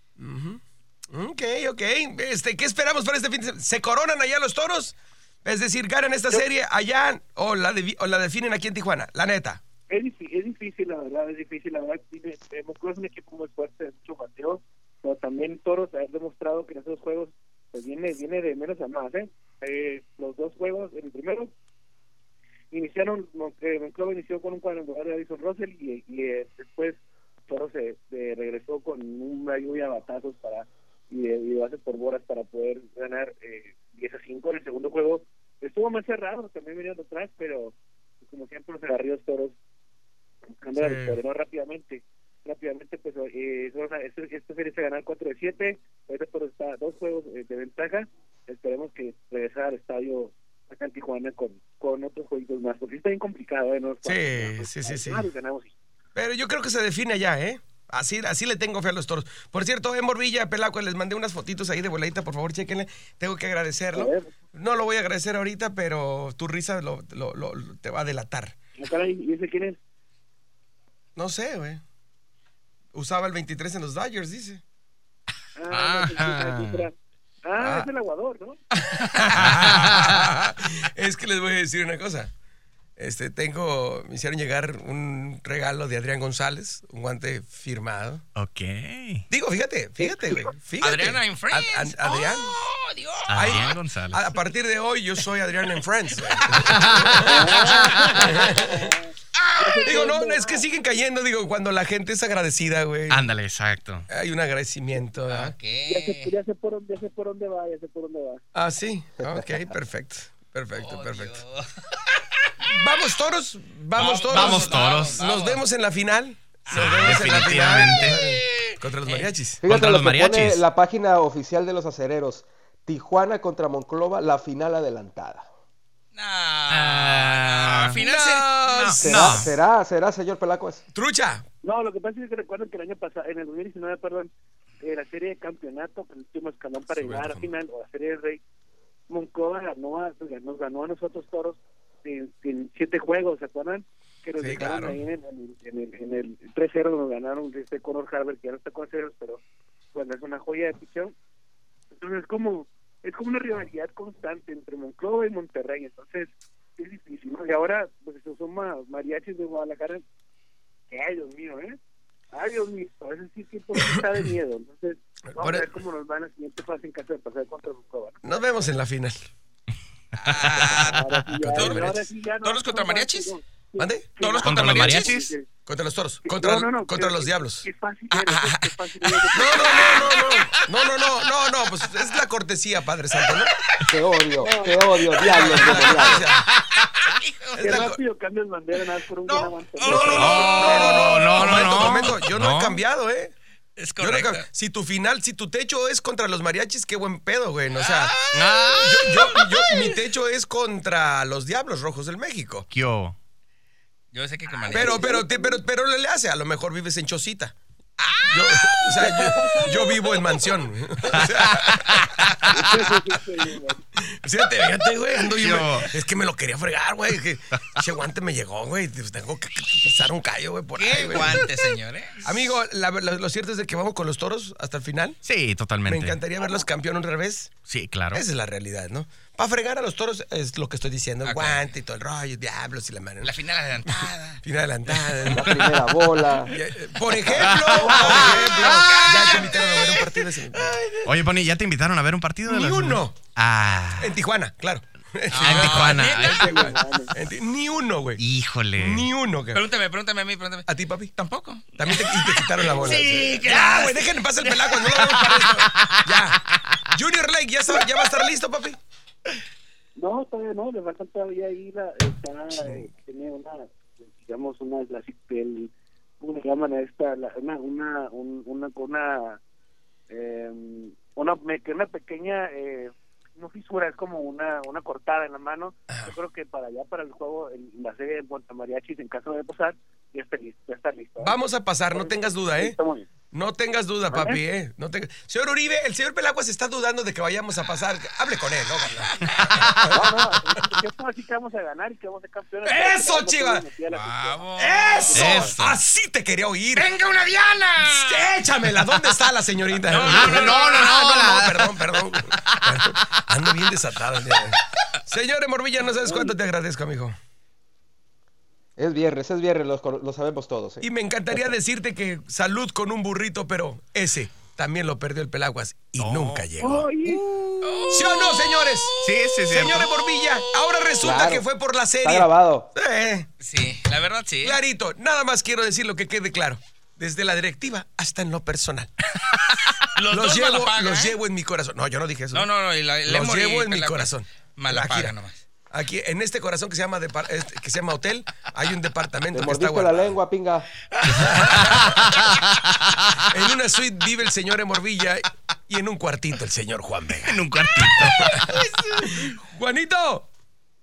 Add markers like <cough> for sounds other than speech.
Ujú. Ok, ok. Este, ¿Qué esperamos para este fin de semana? ¿Se coronan allá los toros? Es decir, ganan esta serie allá o la, devi- o la definen aquí en Tijuana, la neta. Es, difí- es difícil, la verdad, es difícil. La verdad, tiene, eh, Monclova es un equipo muy fuerte, de mucho bateo, pero también Toros ha demostrado que en esos juegos pues viene, viene de menos a más. ¿eh? Eh, los dos juegos, el primero, iniciaron, Mon- eh, Monclova inició con un cuadrangular de Addison Russell y, y, eh, después Toros se, se regresó con una lluvia de batazos para, y de, y de bases por bolas para poder ganar eh, 10 a 5. En el segundo juego estuvo más cerrado, también venían atrás, pero como siempre los agarridos toros buscando la Sí. victoria, ¿no? rápidamente rápidamente pues eh, eso, esto, esto sería de ganar 4 de 7 ahorita toros está a dos juegos eh, de ventaja esperemos que regresar al estadio acá en Tijuana con, con otros jueguitos más porque está bien complicado ¿eh? No es Sí, fácil, ¿no? sí, sí, sí. Ah, los ganamos sí. Pero yo creo que se define allá, ¿eh? Así, así le tengo fe a los toros. Por cierto, en Morvilla, Pelaco, les mandé unas fotitos ahí de voladita, por favor, chéquenle. Tengo que agradecerlo. A ver. No lo voy a agradecer ahorita, pero tu risa lo- lo- lo- lo- te va a delatar. Ah, caray, ¿y ese quién es? No sé, güey. Usaba el 23 en los Dodgers, dice. ah, no, sí, sí, Ah. sí, sí, sí. Ah, Ah. es el aguador ¿no? es que les voy a decir una cosa. Este, tengo, me hicieron llegar un regalo de Adrián González, un guante firmado. Ok. Digo, fíjate, fíjate, güey. Fíjate. Adriana en Friends. Ad- ad- Adrián. ¡Oh, Dios! ah, Ay, Adrián González. A, a partir de hoy yo soy Adrián en Friends. güey. digo, no, no, es que siguen cayendo, digo, cuando la gente es agradecida, güey. Ándale, exacto. Hay un agradecimiento. ¿verdad? ya sé, Ok. ya sé por dónde ya sé por dónde va ya sé por dónde va Ah, sí. Ok, perfecto. Perfecto, Oh, perfecto. Dios. Vamos toros, vamos Va- toros. vamos, toros. Nos vemos en la final. Sí, Nos vemos en la final. definitivamente. Contra los mariachis. Fíjate Contra lo los que pone mariachis. la página oficial de los acereros. Tijuana contra Monclova, la final adelantada. No. Ah. al final No. se. ¿Será, No. será, será, señor Pelacuas? Trucha. No, lo que pasa es que recuerdo que el año pasado, en el 2019, perdón, eh, la serie de campeonato, que el último escalón para llegar a la final, o la serie de Rey, Monclova ganó a- pues, nos ganó a nosotros toros en, en siete juegos, ¿se acuerdan? Que nos Sí, dejaron claro. ahí en, el- en el, en el 3-0, nos ganaron este Conor Harvard, que ya no está con ceros, pero bueno, es una joya de ficción. Entonces, es como, es como una rivalidad constante entre Monclova y Monterrey, entonces es difícil. ¿no? Y ahora, pues se suma mariachis de Guadalajara que, ay Dios mío, ¿eh? Ay Dios mío, a veces sí siento que está de miedo. Entonces, vamos Por a el- ver cómo nos van la siguiente fase en caso de pasar contra Monclova. <laughs> ¿no? Nos vemos en la final. Ah, Ahora sí ya- ¿Todos ahora mariachis? sí ya no- ¿Todos contra no, no, mariachis? no, sí, ¿Mande? sí, ¿Todos no, contra los mariachis? sí, sí. Contra los toros. Contra, No, no, no, contra qué- los diablos. Qué fácil eres, qué fácil eres. No, no, no, no, no, no, no, pues es la cortesía, Padre Santo, ¿no? Te odio, te odio, diablos O demoniados. sea, Hijo. es Qué la cor- rápido cambias bandera nada más por un No, gran avance. No, No, no, no, no. Momento, no. momento, yo no, he cambiado, ¿eh? Es Yo no he correcto. cambiado. si tu final, si tu techo es contra los mariachis, qué buen pedo, güey. O sea, Ah, yo, <laughs> yo- yo- mi techo es contra los diablos rojos del México. ¿Qué hubo? Yo sé que con mariachis. Pero, pero, te- pero, pero le hace, a lo mejor vives en Chocita. Yo, o sea, yo, yo vivo en mansión. <laughs> O sea, fíjate, fíjate, güey. ando bien- Yo. es que me lo quería fregar, güey. que Ese guante me llegó, güey. pues Tengo que, que pisar un callo, güey, por ahí, Qué güey. guante, señores. Amigo, la- la- lo cierto es de que vamos con los toros hasta el final. Sí, Me totalmente. encantaría verlos campeón un revés. Sí, claro. Esa es la realidad, ¿no? Para fregar a los toros es lo que estoy diciendo. el Ok. Guante y todo el rollo, diablos y la mano. La final adelantada. Final adelantada. La primera bola. Ya, eh, Por ejemplo, por ejemplo, ya te invitaron a ver un partido ese- Oye, Pony, ¿ya te invitaron a ver un partido? de Ni la- uno. Ah. en Tijuana, claro. Ah, en Tijuana. Ay, <laughs> En Ti- Ni uno, güey. Híjole. Ni uno, güey. Pregúntame, pregúntame a mí, pregúntame. ¿A ti, papi? Tampoco. También te, y te quitaron la bola. Sí, Ya, gracias. güey, déjenme pasar el pelaco, no lo vamos para esto. Ya. Junior Lake, ya, sabe- ya va a estar listo, papi. No, todavía no, le faltan todavía ahí la, está, eh, tiene una, digamos, una, la, el, ¿cómo le llaman a esta? La, una, una, un- una, una, eh, una, me- una pequeña, eh, no fisura, es como una, una cortada en la mano. Yo creo que para allá, para el juego, en la serie de Puerto Mariachis, en caso de pasar, ya está listo, ya está listo. ¿eh? Vamos a pasar, no tengas duda, ¿eh? Está muy <laughs> bien. No tengas duda, papi, ¿eh? No tengas- Señor Uribe, el señor Pelaguas está dudando de que vayamos a pasar. Hable con él, ¿no? carnal? No, no, yo puedo decir que vamos a ganar y que vamos a ser campeones. ¡Eso, Vamos a Chivas! meter a la afición. ¡Vamos! ¡Eso! Eso. Así te quería oír. ¡Venga una Diana! Échamela, ¿dónde está la señorita? No, no, no, no, no, Ah, no, perdón, perdón. Perdón. Ando bien desatado el día de hoy. Señor Morvilla, no sabes cuánto te agradezco, amigo. Es viernes, es viernes, lo, lo sabemos todos. ¿eh? Y me encantaría decirte que salud con un burrito, pero ese también lo perdió el Pelaguas y nunca Oh. llegó. Oye, ¿Sí o no, señores? Sí, sí, sí. Señores Morvilla, ahora resulta Claro. que fue por la Está serie. grabado. Eh, Sí, la verdad sí. clarito, nada más quiero decir lo que quede claro. Desde la directiva hasta en lo personal. Los, Los, dos llevo, Malapaga, los ¿eh? llevo en mi corazón. No, yo no dije eso. No, no, no. y la- Los Lemur y llevo en mi Pelaguas. corazón. Malapaga Aquí, nomás. Aquí, en este corazón que se llama, depar- este, que se llama hotel, hay un departamento Te que está mordiste la guardado. lengua, pinga. En una suite vive el señor Morvilla y en un cuartito el señor Juan Vega. En un cuartito. Juanito,